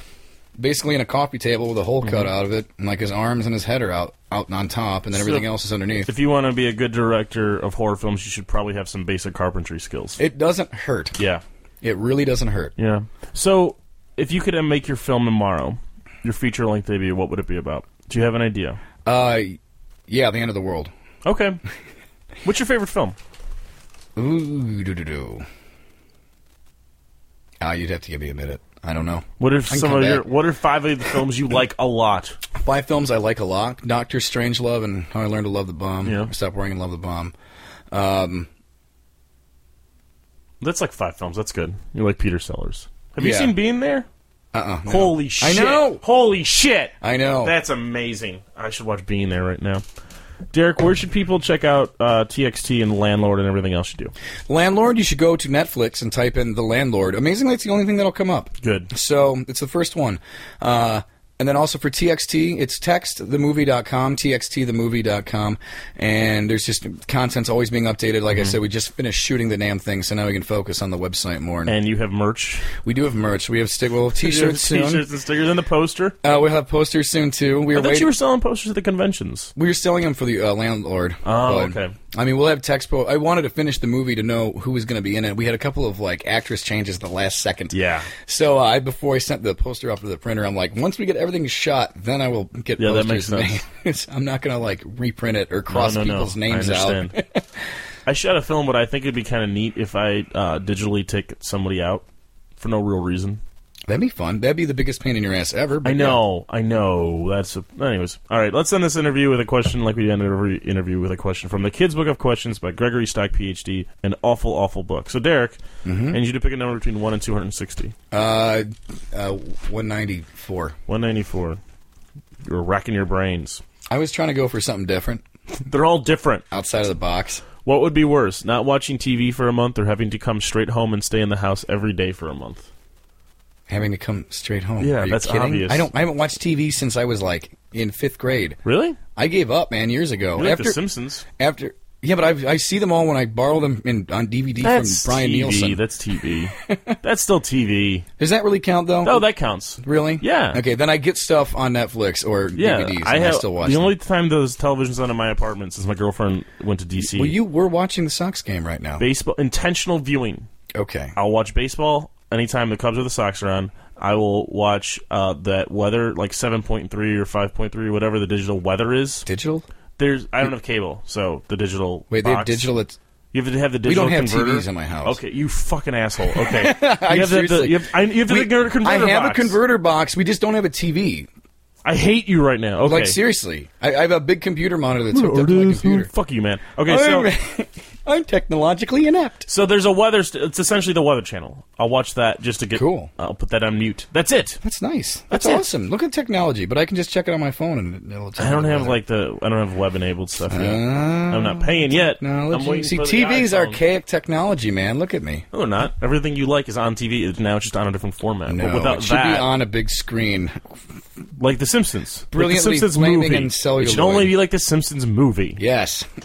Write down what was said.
basically in a coffee table with a hole cut Mm-hmm. out of it, and like his arms and his head are out, out on top, and then everything else is underneath. If you want to be a good director of horror films, you should probably have some basic carpentry skills. It doesn't hurt. yeah. It really doesn't hurt. Yeah. So, if you could uh, make your film tomorrow, your feature length debut, what would it be about? Do you have an idea? Uh, yeah, the end of the world. Okay. What's your favorite film? Ooh, doo doo doo. Ah, you'd have to give me a minute. I don't know. What are I can some come of your? back. What are five of the films you like a lot? five films I like a lot: Doctor Strangelove and How I Learned to Love the Bomb. Yeah. Or Stop Worrying and Love the Bomb. That's like five films. That's good. You like Peter Sellers. Have you Yeah. seen Being There? Uh-uh. no. Holy shit! know. Oh. Holy shit! I know. That's amazing. I should watch Being There right now. Derek, where should people check out uh, TXT and Landlord and everything else you do? Landlord. You should go to Netflix and type in The Landlord. Amazingly, it's the only thing that'll come up. Good. So it's the first one. Uh, and then also for TXT, it's textthemovie.com, txtthemovie.com. And there's just content's always being updated. Like I said, we just finished shooting the damn thing, so now we can focus on the website more. And And you have merch, we do have merch. We have stick, we'll have t-shirts soon. t-shirts, and stickers, and the poster. Uh, we'll have posters soon, too. We I are thought waiting. you were selling posters at the conventions. we were selling them for the uh, landlord. Oh, but- okay. I mean, we'll have text. po- I wanted to finish the movie to know who was going to be in it. We had a couple of like actress changes at the last second. Yeah. So uh, I before I sent the poster off to the printer, I'm like, once we get everything shot, then I will get. Yeah, that posters makes made. I'm not going to like reprint it or No, cross no, no. people's names I out. understand. I shot a film, but I think it'd be kind of neat if I uh, digitally take somebody out for no real reason. That'd be fun. That'd be the biggest pain in your ass ever. but I know, I know. That's a, anyways. All right, let's end this interview with a question, like we ended every interview with a question from the Kids Book of Questions by Gregory Stock, PhD. An awful, awful book. So, Derek, Mm-hmm. I need you to pick a number between one and two hundred and sixty. yeah. Uh, uh, 194. One ninety-four. You're racking your brains. I was trying to go for something different They're all different. outside of the box. What would be worse, not watching TV for a month, or having to come straight home and stay in the house every day for a month? Having to come straight home. Yeah, Are you that's kidding? obvious. I don't. I haven't watched TV since I was like in fifth grade. Really? I gave up, man, years ago. You like after The Simpsons? after. Yeah, but I, I see them all when I borrow them in, on DVD That's from Brian TV. Nielsen. That's TV. that's still TV. Does that really count though? Oh, that counts. Really? Yeah. Okay, then I get stuff on Netflix or Yeah, DVDs. I and have I still watch. the them. only time those televisions on in my apartment since my girlfriend went to DC. well, you were watching the Sox game right now. baseball intentional viewing. Okay. I'll watch baseball anytime the Cubs or the Sox are on. I will watch uh, that weather, like seven point three or five point three, whatever the digital weather is. Digital? There's I don't have cable, so the digital. Wait, they have box- digital. It's, You have to have the we digital. don't have converter. TVs in my house. Okay, you fucking asshole. Okay, you have I to have the, seriously- you have, I, you have to We- have the converter. I have box. a converter box. We just don't have a TV. I hate you right now. Okay, Like seriously, I, I have a big computer monitor that's hooked up to my computer. Fuck you, man. Okay, so I'm, I'm technologically inept. So there's a weather. St- it's essentially the weather channel. I'll watch that just to get. Cool. I'll put that on mute. That's it. That's nice. That's That's, it. awesome. Look at technology, but I can just check it on my phone and it'll. tell I me don't the have weather. like the. I don't have web enabled stuff yet. I'm not paying yet. I'm technology. waiting Uh, See, for the TV's iPhone. archaic technology, man. Look at me. No, they're not. Everything you like is on TV. It's now just on a different format. No, but without it should that, be on a big screen. like The Simpsons, Like Brilliantly the Simpsons flaming movie. and it should only celluloid. be like The Simpsons movie. Yes.